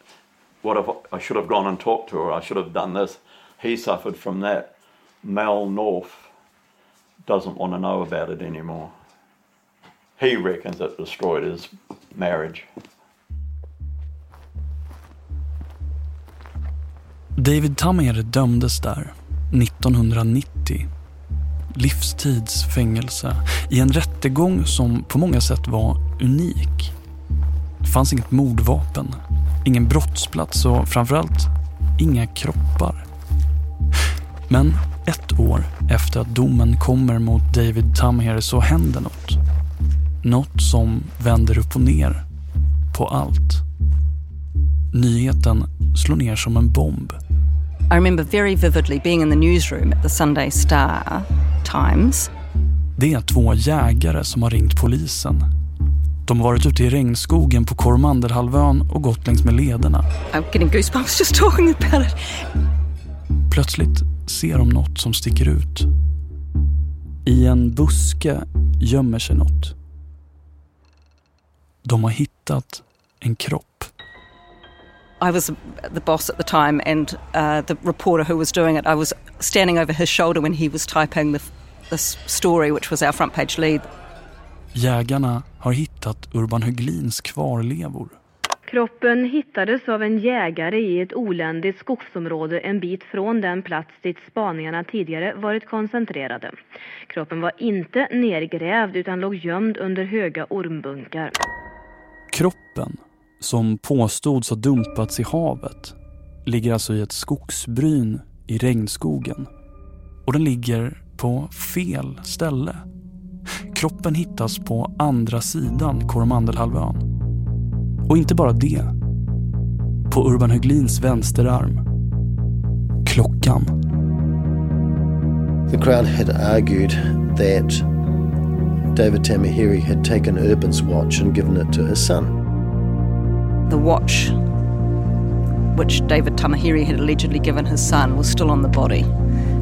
What if I should have gone and talked to her? I should have done this. He suffered from that. Mel North doesn't want to know about it anymore. He reckons it destroyed his marriage. David Tamere dömdes där 1990. Livstidsfängelse i en rättegång som på många sätt var unik. Det fanns inget mordvapen, ingen brottsplats och framförallt inga kroppar. Men ett år efter att domen kommer mot David Tamere så händer något. Något som vänder upp och ner på allt. Nyheten slår ner som en bomb. I remember very vividly being in the newsroom at the Sunday Star Times. Det är två jägare som har ringt polisen. De har varit ute i regnskogen på Koromandelhalvön och gått längs med lederna. I'm getting goosebumps just talking about it. Plötsligt ser de något som sticker ut. I en buske gömmer sig något. De har hittat en kropp. I was the boss at the time, and uh, the reporter who was doing it, I was standing over his shoulder when he was typing the, this story, which was our front page lead. Jägarna har hittat Urban Höglins kvarlevor. Kroppen hittades av en jägare i ett oländigt skogsområde en bit från den plats dit spaningarna tidigare varit koncentrerade. Kroppen var inte nergrävd utan låg gömd under höga ormbunkar. Kroppen, som påstods ha dumpats i havet, ligger alltså i ett skogsbryn i regnskogen. Och den ligger på fel ställe. Kroppen hittas på andra sidan Koromandelhalvön. Och inte bara det. På Urban Höglins vänsterarm. Klockan. The crowd had argued that David Tamahiri had taken Urban's watch and given it to his son. The watch, which David Tamahiri had allegedly given his son, was still on the body.